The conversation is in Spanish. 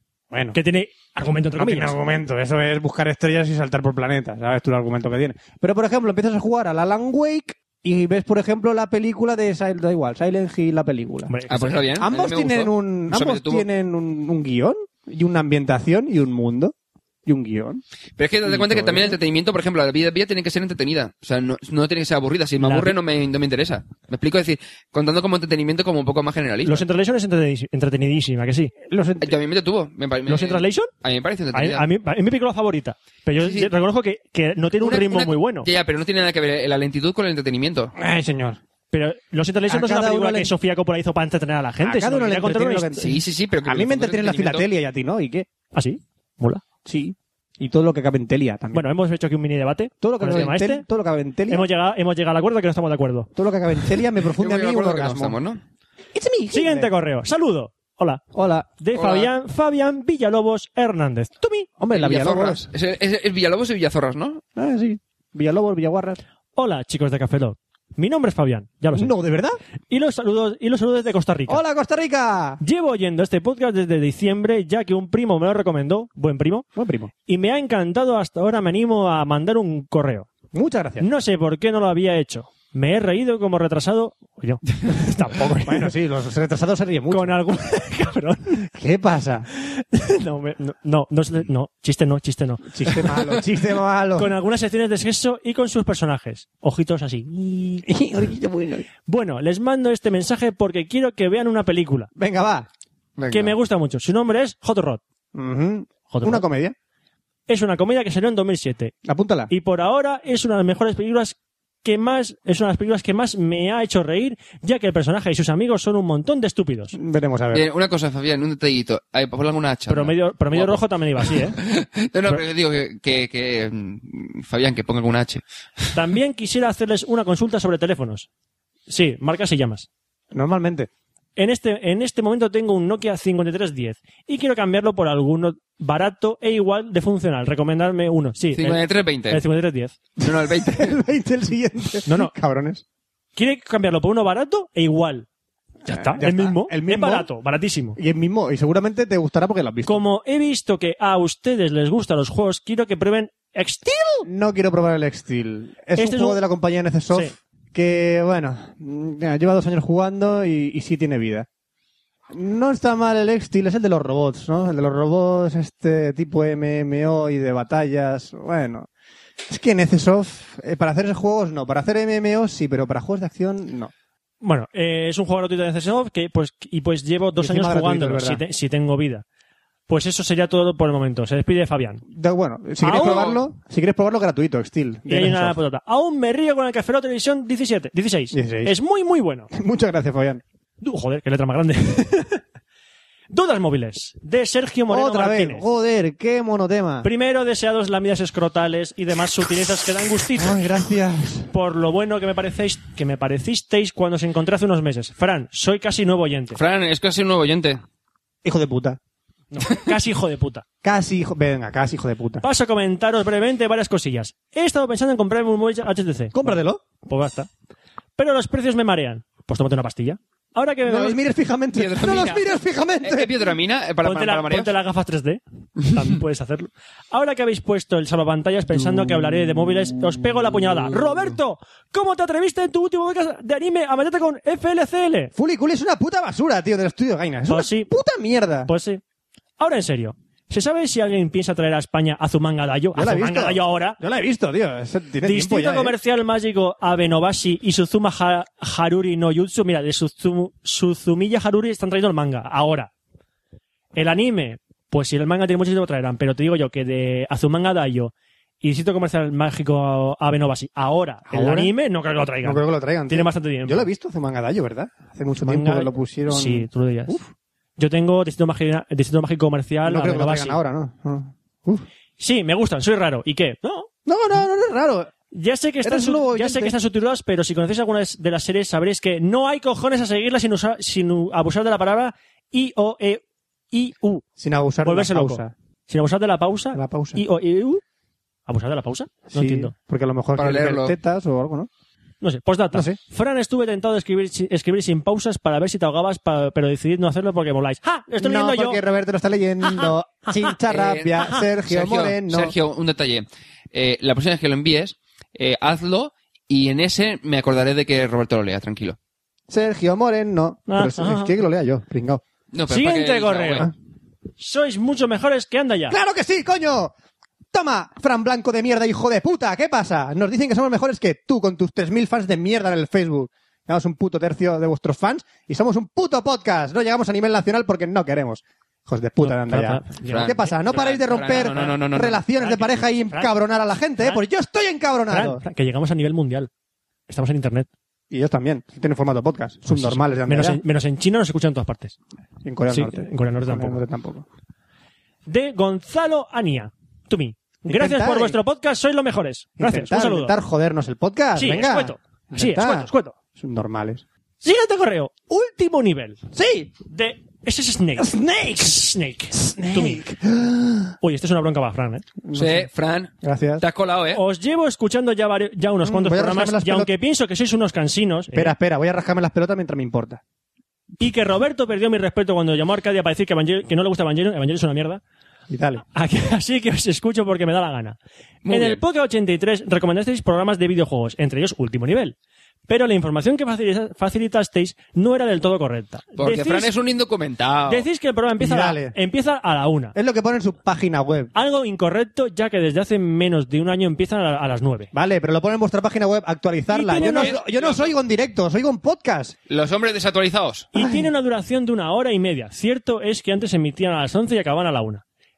bueno. Que tiene argumento entre No tiene comillas. argumento, eso es buscar estrellas y saltar por planetas, ¿sabes tú el argumento que tiene? Pero, por ejemplo, empiezas a jugar a la Alan Wake y ves, por ejemplo, la película de Silent, da igual, Silent Hill, la película. Hombre, Ah, pues está bien. ambos A mí me tienen, gustó. un, Eso me ambos detuvo. tienen un, un guión y una ambientación y un mundo y un guión. Pero es que date cuenta que todo también el eso. entretenimiento, por ejemplo, la vida vía tiene que ser entretenida. O sea, no, no tiene que ser aburrida. Si me La aburre, vi- no me, no me interesa. Me explico, es decir, contando como entretenimiento como un poco más generalista. Los In Translation es entretenidis- entretenidísima, que sí. Los ent- Yo a mí me detuvo. Me, pare- me- ¿Los In Translation? A mí me parece A, entretenida. a mí, a mí me picó la favorita. Pero yo Sí, sí. reconozco que, que no tiene un Una- ritmo una- muy bueno. Ya, ya, pero no tiene nada que ver la lentitud con el entretenimiento. Ay, señor. Pero Los Interlation A no es una cada película uno le- que Sofía Coppola hizo para entretener a la gente. A cada sino uno que le quería contar entretiene una lo que- Sí, sí, sí, pero que A en mí el me fondo es entretiene la entretenimiento. filatelia y a ti no, ¿y qué? hist- ¿Ah, sí? Mola. Sí. Y todo lo que cabe en telia también. Bueno, hemos hecho aquí un mini debate. todo lo que con el cabe en tema este. tel- todo lo que cabe en telia, Hemos llegado, hemos llegado al acuerdo que no estamos de acuerdo. todo lo que cabe en telia me Yo profunde a me mí un acuerdo que no orgasmo. estamos, ¿no? It's me, Hitler. Siguiente correo. Saludo. Hola. Hola. De Hola. Fabián, Fabián Villalobos Hernández. To me. Hombre, la Villalobos. Villalobos. Es, es- es Villalobos y Villazorras, ¿no? Ah, sí. Villalobos, Villaguarras. Hola, chicos de Café Lock. Mi nombre es Fabián, ya Pues lo sé. No, ¿de verdad? Y los saludos, y los saludos de Costa Rica. ¡Hola, Costa Rica! Llevo oyendo este podcast desde diciembre, ya que un primo me lo recomendó, buen primo, Buen primo. y me ha encantado hasta ahora. Me animo a mandar un correo. Muchas gracias. No sé por qué no lo había hecho. Me he reído como retrasado. o Yo. Tampoco. Bueno, sí, los retrasados se ríen mucho. Con algún. Cabrón. ¿Qué pasa? No, me- no, no, no, es- no, chiste no, chiste no. Chiste malo, chiste malo. Con algunas secciones de sexo y con sus personajes. Ojitos así. Bueno, les mando este mensaje porque quiero que vean una película Venga, va. Venga. que me gusta mucho. Su nombre es Hot Rod. Ujú. Hot Una Rod. comedia. es una comedia que salió en 2007 Apúntala. y por ahora es una de las mejores películas que más es una de las películas que más me ha hecho reír, ya que el personaje y sus amigos son un montón de estúpidos. Veremos a ver. Bien, Eh, una cosa, Fabián, un detallito. Ay, pues ponle alguna hacha. Promedio, promedio Guapo. rojo también iba así, ¿eh? No, no, pero yo digo que, que, que, mm, Fabián, que ponga alguna H. También quisiera hacerles una consulta sobre teléfonos. Sí, marcas y llamas. Normalmente. En este, en este momento tengo un Nokia 5310 y quiero cambiarlo por alguno barato e igual de funcional. Recomendarme uno. Sí, el, el 53-20. 5310. No, no, el 20. El 20, el siguiente. No, no. Cabrones. Quiere cambiarlo por uno barato e igual. Ya está, ya el, está. Mismo, El mismo. Es barato, baratísimo. Y el mismo, y seguramente te gustará porque lo has visto. Como he visto que a ustedes les gustan los juegos, quiero que prueben Extil. No quiero probar el X-Steel. Es Este un es juego un- de la compañía Necesoft Sí. que, bueno, mm, ya, lleva dos años jugando y, y sí tiene vida. No está mal el X-Steel, es el de los robots, ¿no? El de los robots, este tipo MMO y de batallas, bueno. Es que Necesoft, eh, para hacer esos juegos no, para hacer MMO sí, pero para juegos de acción no. Bueno, eh, es un juego gratuito de CSGO que pues y pues llevo dos Y años encima gratuito, jugándolo, es si, verdad. te- si tengo vida. Pues eso sería todo por el momento. Se despide Fabián. Da- bueno, si quieres Aún- probarlo, si quieres probarlo gratuito, X-Steel. Y de hay una Necesoft. patata. Aún me río con el Café Lock Televisión 17, 16. 16. Es muy, muy bueno. Muchas gracias, Fabián. Uh, joder, qué letra más grande. Dudas móviles de Sergio Moreno Otra vez, Martínez. joder, qué monotema. Primero deseados lamidas escrotales y demás sutilezas que dan gustito. Ay, gracias. Por lo bueno que me parecéis, que me parecisteis cuando os encontré hace unos meses. Fran, soy casi nuevo oyente. Fran, es que has sido un nuevo oyente. Hijo de puta. No, casi hijo de puta. Casi hijo, venga, casi hijo de puta. Paso a comentaros brevemente varias cosillas. He estado pensando en comprarme un móvil HTC. Cómpratelo. Pues basta. Pero los precios me marean. Pues tómate una pastilla. Ahora que me No veis- los mires fijamente. Piedra No mía. los mires ¿Es eh, fijamente. piedramina? Eh, para, ponte, para, la- para mareos. ponte las gafas 3D. También puedes hacerlo. Ahora que habéis puesto el salvapantallas pensando que hablaré de móviles, os pego la puñalada. ¡Roberto! ¿Cómo te atreviste en tu último podcast de anime a meterte con FLCL? Fuliculi es una puta basura, tío, del estudio Gaina. Es una Pues sí. puta mierda. Pues sí. Ahora en serio. ¿Se sabe si alguien piensa traer a España a Zumanga Dayo? Yo ¿A la he Zumanga visto. Dayo ahora? Yo la he visto, tío. Eso Tiene tiempo Distrito ya, ¿eh? Comercial Mágico Abenobashi y Suzuma Ha- Haruri no Jutsu. Mira, de Suzumu- Suzumiya Haruri están trayendo el manga. Ahora. El anime. Pues si el manga tiene mucho tiempo traerán. Pero te digo yo que de Azumanga Dayo y Distrito Comercial Mágico Abenobashi. Ahora, el ¿Ahora? anime no creo que lo traigan. No creo que lo traigan. Tiene tío. bastante tiempo. Yo lo he visto hace mangadayo, ¿verdad? Hace mucho Manga- tiempo que lo pusieron. Sí, tú lo dirías. Uf. Yo tengo Distrito, Magina- Distrito Mágico Comercial no creo que lo Abenobashi. traigan ahora, ¿no? No. Uf. Sí, me gustan, soy raro. ¿Y qué? No, No, no, no, no es raro. Ya sé que están, Eres un nuevo su- ya oyente. sé que están subtituladas, pero si conocéis alguna de las series sabréis que no hay cojones a seguirlas sin, usar- sin u- abusar de la palabra I O E I U. Sin abusar de la Volverse loco. pausa. Sin abusar de la pausa. De la pausa. I O E U. ¿Abusar de la pausa? No Sí, entiendo. Porque a lo mejor Para quieren ver leerlo. tetas o algo, ¿no? No sé. Postdata. No sé. Fran, estuve tentado de escribir, si- escribir sin pausas para ver si te ahogabas, pa- pero decidí no hacerlo porque moláis. ¡Ja! Lo Estoy no, leyendo porque yo. Roberto lo está leyendo. Chincharrapia, Eh, Sergio, Moreno. Sergio, un detalle. Eh, la próxima vez que lo envíes, eh, hazlo y en ese me acordaré de que Roberto lo lea, tranquilo. Sergio Moreno. Ah, Pero es, ah, es que lo lea yo, pringao. No, pero es para Siguiente que- correo. Ah, bueno. Sois mucho mejores que anda ya. ¡Claro que sí, coño! Toma, Fran Blanco de mierda, hijo de puta, ¿qué pasa? Nos dicen que somos mejores que tú con tus 3.000 fans de mierda en el Facebook. Llevamos un puto tercio de vuestros fans y somos un puto podcast. No llegamos a nivel nacional porque no queremos. Hijos de puta, No, anda ya. Fran, Fran, Fran, ¿Qué pasa? ¿No Fran, paráis de Fran, romper no, no, no, no, no, no. relaciones de Fran, pareja y Fran, encabronar a la gente? ¿eh? Fran. Pues yo estoy encabronado. Fran, Fran, que llegamos a nivel mundial. Estamos en internet. Y ellos también. Tienen formato podcast. Subnormales de anda Pues Menos ya. en, menos en China nos escuchan en todas partes. En Corea del Sí, Norte. en Corea del Norte tampoco. de Gonzalo Ania. To me. Gracias Intentar, por eh. vuestro podcast, sois los mejores. Gracias, Intentar, un saludo. intentar jodernos el podcast. sí, Venga. escueto. Sí, escueto, Intentar. escueto. Subnormales. Siguiente correo. Último nivel. ¡Sí! De... Ese es Snake. Snake. Snake. To me. Uy, esto es una bronca para Fran, ¿eh? Sí, Fran, Gracias. te has colado, ¿eh? Os llevo escuchando ya, varios- ya unos Mm, cuantos voy a programas rascarme las y aunque pelotas. pienso que sois unos cansinos eh, Espera, espera, voy a rascarme las pelotas mientras me importa. y que Roberto perdió mi respeto cuando llamó a Arcadia para decir que, Evangel- que no le gusta Evangelion, Evangelion es una mierda, Y dale. Aquí- Así que os escucho porque me da la gana. Muy en el bien. podcast 83 recomendasteis programas de videojuegos, entre ellos Último Nivel. Pero la información que facilita- facilitasteis no era del todo correcta. Porque decís, Fran es un indocumentado. decís que el programa empieza a, la, Dale. empieza a la una. Es lo que pone en su página web. Algo incorrecto, ya que desde hace menos de un año empiezan a, a las nueve. Vale, pero lo pone en vuestra página web, Y actualizarla. Yo tiene no, una- yo no soy con directo, soy con podcast. Los hombres desactualizados. Y tiene una duración de una hora y media. Cierto es que antes emitían a las 11 y acababan a la una.